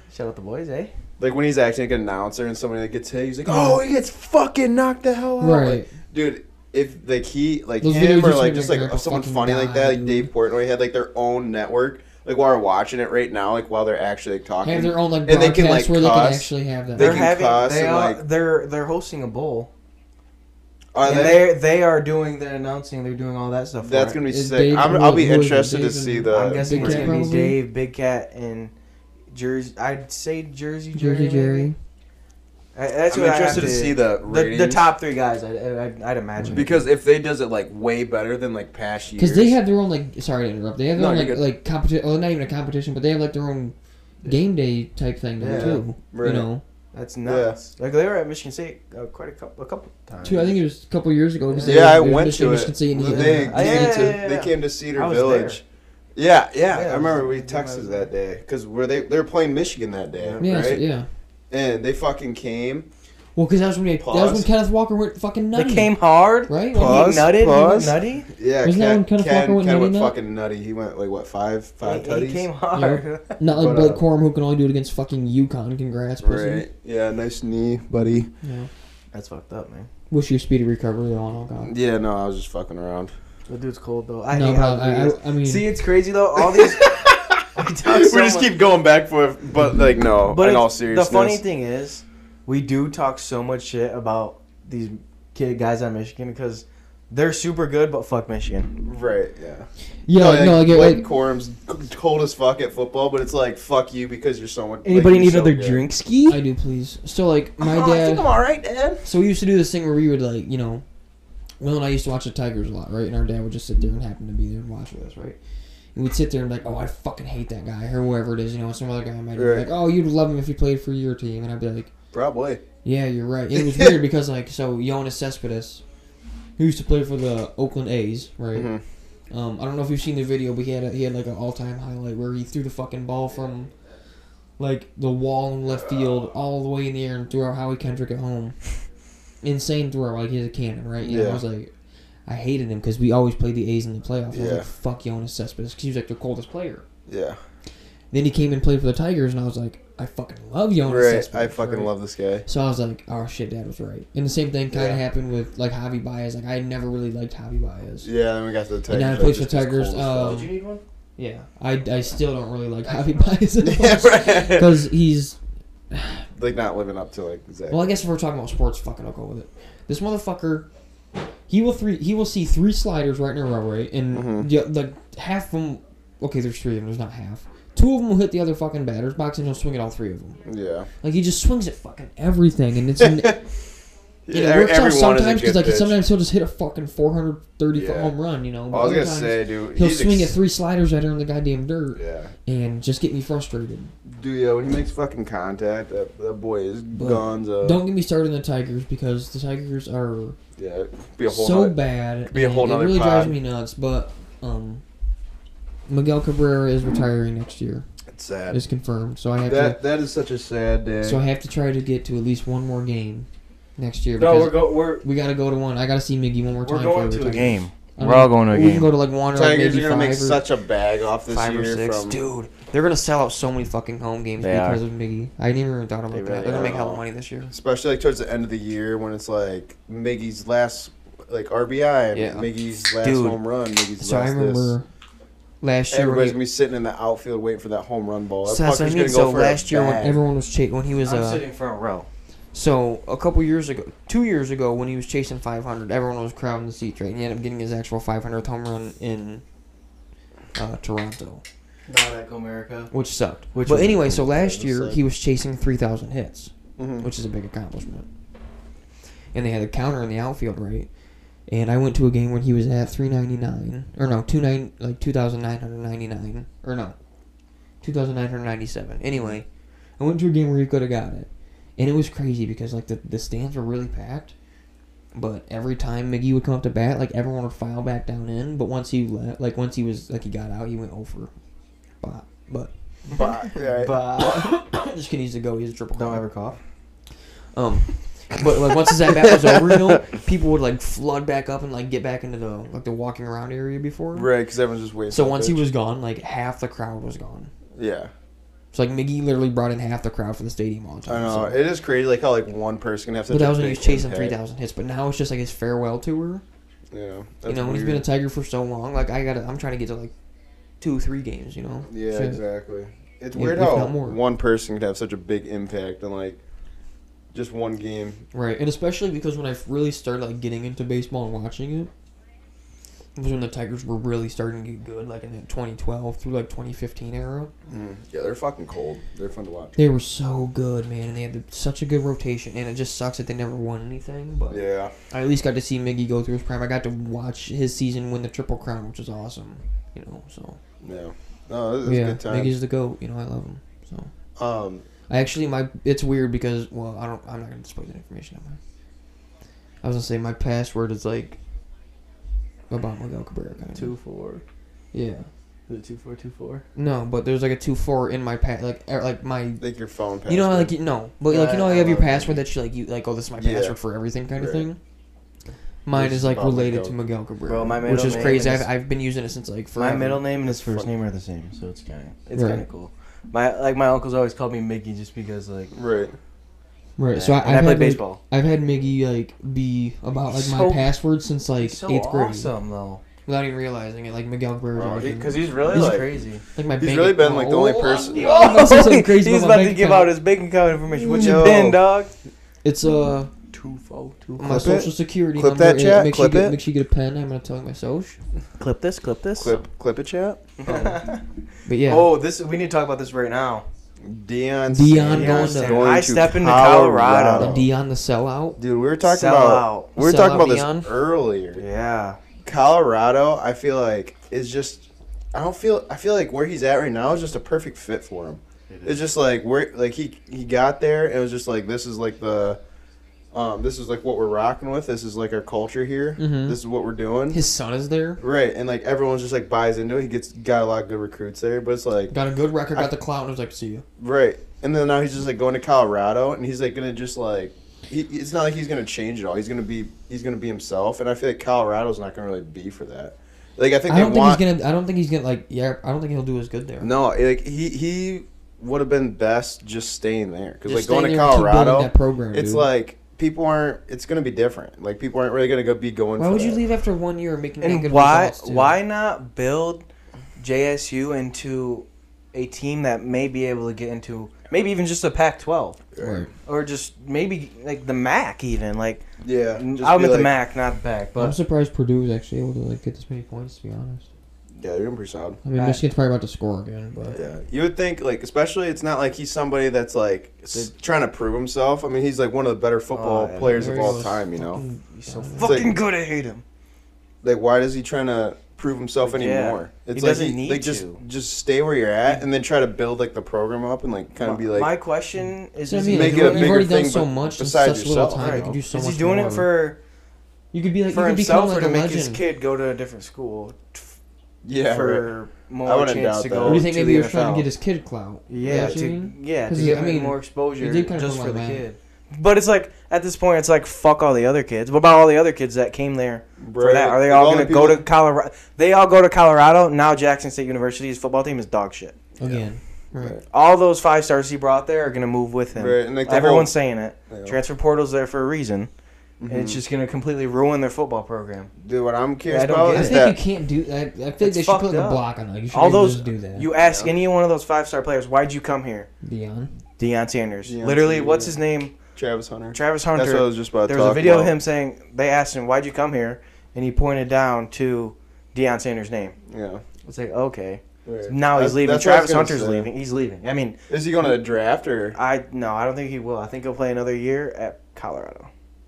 Shout out the boys, eh? like when he's acting like an announcer and somebody like gets hit, he's like, oh, he gets fucking knocked the hell out. Right. Like, dude. If like he like Those videos him or used to like make just me like gurgle someone fucking funny like that, die, like dude. Dave Portnoy had like their own network. Like while we're watching it right now, like while they're actually like talking, Have their own like And broadcast they can, like, where they can cuss. actually have that. They They're can having cuss they and, are like- they're they're hosting a bowl. are and they? they they are doing the announcing, they're doing all that stuff. for That's it. gonna be Is sick. Dave- I'm, I'll be who is it? interested to Dave see and- the. I'm guessing Big it's Cat gonna be probably? Dave, Big Cat, and Jersey. I'd say Jersey Jerry. Jersey maybe. Jerry. I, that's I'm what I have interested to see the the, ratings. the top three guys. I'd, I'd, I'd imagine Because if they does it like way better than like past years, Because they have their own like sorry to interrupt. They have No, their own you're like like good. competition. Oh, not even a competition, but they have like their own game day type thing now Yeah. too. Right. You know, that's nuts. Like they were at Michigan State uh, quite a couple a couple times. too. I think it was a couple years ago. 'cause they Yeah, were- I they were went Michigan, to Michigan it. State and- They, and- Yeah, came to, yeah, yeah, they yeah. came to Cedar I was Village. Yeah, yeah, Yeah, I I remember was- I we was texted there. that day because were they they were playing Michigan that day, Yeah. yeah, so- right? yeah. And they fucking came. Well, because that was when they, that was Pause. when Kenneth Walker went fucking They nutty. came hard. right. He Pause, nutted. pause. He went nutty. Yeah, Wasn't that Ken, when Kenneth Ken, Walker went Ken nutty went nut? fucking nutty. He went like what five five He, he came tutties, hard. Not like But, Blake uh, Corum, who can only do it against fucking UConn. Congrats, pussy. right? Yeah, nice knee, buddy. Yeah. That's fucked up, man. Wish you a speedy recovery on all God. Yeah, no, I was just fucking around. The dude's cold though. I no, hate but how I, he is. I, I mean, See, it's crazy though. All these. we talk we so just much- keep going back for it, but like no, But in all it's- seriousness, the funny thing is, we do talk so much shit about these kid guys on Michigan because they're super good, but fuck Michigan. right? Yeah. yeah, like, no, like, Blake like Corum's cold as fuck at football, but it's like fuck you because you're someone. Anybody like, need you're so another good. drink ski? I do please. So like my Oh, I dad. think I'm all right, Dad. So we used to do this thing where we would like, you know, Will and I used to watch the Tigers a lot, right? And our dad would just sit there and happen to be there and watch with us, right? And we'd sit there and be like, oh, I fucking hate that guy or whoever it is, you know, some other guy might be Right. like, oh, you'd love him if he played for your team, and I'd be like, Probably. yeah, you're right. It was weird because like, so Jonas Cespedes, who used to play for the Oakland A's, right? Mhm. Um, I don't know if you've seen the video, but he had a, he had like an all time highlight where he threw the fucking ball from like the wall in left field all the way in the air and threw out Howie Kendrick at home. Insane throw, like he's a cannon, right? And Yeah. I was like, I hated him because we always played the A's in the playoffs. I was Yeah. like, fuck Jonas Cespedes because he was like the coldest player. Yeah. Then he came and played for the Tigers, and I was like, I fucking love Jonas Right. Cespedes. I fucking right? love this guy. So I was like, oh shit, dad was right. And the same thing kind Yeah. of happened with like Javi Baez. Like I never really liked Javi Baez. Yeah, then we got to the Tigers. And now I that played for just was Tigers. cold as fuck. Um, Did you need one? Yeah, I, I still don't really like Javi Baez yeah, right. because he's like not living up to like Zach. well. I guess if we're talking about sports, fucking, I'll go with it. This motherfucker, he will three. He will see three sliders right in a row, right? And Mhm. the, the half of them. Okay, there's three of them. There's not half. Two of them will hit the other fucking batter's box, and he'll swing at all three of them. yeah. Like he just swings at fucking everything, and it's. and Yeah, it works everyone out is a sometimes good because like pitch. sometimes he'll just hit a fucking 430 foot Yeah. home run, you know. I was other gonna times say, dude, he'll he's swing ex- at three sliders right on the goddamn dirt Yeah, and just get me frustrated. dude, yeah. When he makes fucking contact, that, that boy is gonzo. Don't get me started on the Tigers because the Tigers are Yeah, be a whole. so nother- bad. be a and whole It nother really pod. drives me nuts. But um, Miguel Cabrera is retiring next year. It's sad. It's confirmed. So I have that that is such a sad day. to. So I have to try to get to at least one more game next year. No, because we're go we're we gotta go to one. I gotta see Miggy one more time. we're going before to a retires. game. I We're mean, all going to a we can game. go to like one or like Tigers maybe are gonna make five or, such a bag off this five year or six. from Dude, they're gonna sell out so many fucking home games They because of Miggy. I didn't even thought about They that. really they're gonna are. make hell of money this year. especially like towards the end of the year when it's like Miggy's last like RBI, and Yeah. Miggy's last Dude. home run, Miggy's So I last this. remember last year when Everybody's he- gonna be sitting in the outfield waiting for that home run ball. That So that's what I fucker's mean. gonna go So for a last year, when bag. everyone was chasing, when he was I'm uh, sitting front row. so a couple years ago, two years ago, when he was chasing 500, everyone was crowding the seats, right? And he ended up getting his actual 500th home run in uh, Toronto, Not Echo America. which sucked. Which but was- anyway, so last was year sick. he was chasing 3,000 hits, Mhm. which is a big accomplishment. And they had a counter in the outfield, right? And I went to a game when he was at 399, or no, two nine like 2,999, or no, 2,997. Anyway, I went to a game where he could have got it, and it was crazy because like the the stands were really packed. But every time Miggy would come up to bat, like everyone would file back down in. But once he left, like once he was like he got out, he went over. But but Bye. Yeah. But just kidding, he's a go. He's a triple. don't crown. ever cough. Um, but like once his at bat was over, you know, people would like flood back up and like get back into the like the walking around area before. Right, because everyone's just waiting. So for once the he pitch. was gone, like half the crowd was gone. yeah, So like Miggy literally brought in half the crowd for the stadium all the time. I know so- it is crazy. Like how like one person can have such But that a was when he big was chasing three impact. thousand hits. But now it's just like his farewell tour. Yeah, you that's know, and he's weird. been a Tiger for so long. Like I got, to I'm trying to get to like two, three games. You know. Yeah, Shit. exactly. It's Yeah, weird if how not more. one person could have such a big impact on like just one game. Right, and especially because when I really started like getting into baseball and watching it, was when the Tigers were really starting to get good, like in that 2012 through like 2015 era. Mm. Yeah, they're fucking cold. They're fun to watch. They were so good, man, and they had the, such a good rotation. And it just sucks that they never won anything. But Yeah, I at least got to see Miggy go through his prime. I got to watch his season win the triple crown, which is awesome. You know, so yeah. No, this is a yeah, good time. Miggy's the goat. You know, I love him. So Um, I actually my it's weird because well I don't I'm not gonna display that information. Am I? I was gonna say my password is like about Miguel Cabrera kind of Two four. Yeah. Is it two four two four? No, but there's like a two four in my pa- like er, like my like your phone. you know how, like password. you, no but Yeah, like you know I- how you I have your love that. password that you like you like oh this is my Yeah. password for everything kind of Right. thing. Mine Which is is like about related Miguel. to Miguel Cabrera, Bro, my which middle is name crazy. is- I've, I've been using it since like forever. My middle name and his first Fuck. name are the same, so it's kind of it's Right. kind of cool. My like my uncles always called me Mickey just because like. Right. right? So I, and I I've play had like, baseball. I've had Miggy like be about like my So- password since like so eighth grade. awesome though. without even realizing it. Like Miguel Cabrera, Wow, like, he- 'cause he's really He's like crazy. like my he's bank really been, account. like, the only Oh, person- I'm about to say something crazy he's my about to bank give account. out his bank account information. What you Yo. been, dog? It's uh Two four two. my Clip social it. security Clip number. that, is- chat. Make Clip sure you it. get, make sure you get a pen. I'm gonna tell you my social. Clip this. Clip this. Clip, clip it, chat. But yeah, uh, Oh, this we need to talk about this right now. Dion. Dion Sanders going to- I step into Colorado. the Dion the sellout. Dude, we were talking Sell about out. we were Sell talking out, about Dion. this earlier. Yeah. Colorado, I feel like is just. I don't feel. I feel like where he's at right now is just a perfect fit for him. It's just like where, like he he got there. and It was just like this is like the um, this is like what we're rocking with. This is like our culture here. Mhm. This is what we're doing. His son is there. Right, and like everyone's just like buys into it. He gets got a lot of good recruits there, but it's like Got a good record. Got the clout. And was like, see you. right, and then now he's just like going to Colorado, and he's like gonna just like he, it's not like he's gonna change it all. He's gonna be he's gonna be himself, and I feel like Colorado's not gonna really be for that. Like I think I they don't think want he's gonna. I don't think he's gonna like. Yeah, I don't think he'll do as good there. no like he he would have been best just staying there because like Just going stay to there and keep building Colorado, that program, it's dude. like people aren't. It's gonna be different. Like people aren't really gonna go be going. Why for would you that. leave after one year of making that And good why results, dude? why not build JSU into a team that may be able to get into maybe even just a Pac-12 Right. or just maybe like the MAC even like Yeah, I'm just at be the like- MAC not the PAC I'm but surprised Purdue was actually able to like get this many points. To be honest, Yeah, you're gonna be pretty solid. I mean I- Michigan's probably about to score again, but Yeah, you would think like, especially it's not like he's somebody that's like s- trying to prove himself. I mean, he's like one of the better football Oh, yeah. players of There he all goes. time. You know, Fucking- he's so It's like- fucking good I hate him. like why does he trying to prove himself Like, yeah. anymore? It's He like doesn't need like just to. just stay where you're at and then try to build like the program up and like kind My, of be like my question is So, I is, mean, he like, make it a doing, you've bigger already done thing, so but much in besides such little yourself, time. You Right. can do so is much he doing more. it for you could be like for you could become himself like or a to make his legend. kid go to a different school t- yeah, right. for I more wouldn't chance doubt to that. go Or do you think to maybe the he was trying NFL. to get his kid clout? Yeah, what you to, mean? yeah, to 'Cause, give I him mean, more exposure it did kinda just come for the like that. kid. But it's like at this point, it's like fuck all the other kids. What about all the other kids that came there for Right. that? Are they Like, all, all gonna the go to people- Colorado? They all go to Colorado now. Jackson State University's football team is dog shit. Again, right? All those five stars he brought there are gonna move with him. Right, and, like, the Everyone's whole- saying it. Yeah. Transfer portal's there for a reason, and it's Mhm. just gonna completely ruin their football program. Dude, what I'm curious I don't about get I it. is think that you can't do that. I think they It's should put fucked like, a up. block on it. You should All those just do that. you ask Yeah. any one of those five star players, why'd you come here? Dion. Deion Sanders. Deion Literally, Sanders. what's his name? Travis Hunter. Travis Hunter. That's what I was just about. to There was a talk video about. of him saying they asked him, "Why'd you come here?" and he pointed down to Deion Sanders' name. Yeah. It's like okay, Right. now he's That's- leaving. that's what I Travis was gonna Hunter's say. leaving. He's leaving. I mean, Is he going to draft or I no, I don't think he will. I think he'll play another year at Colorado.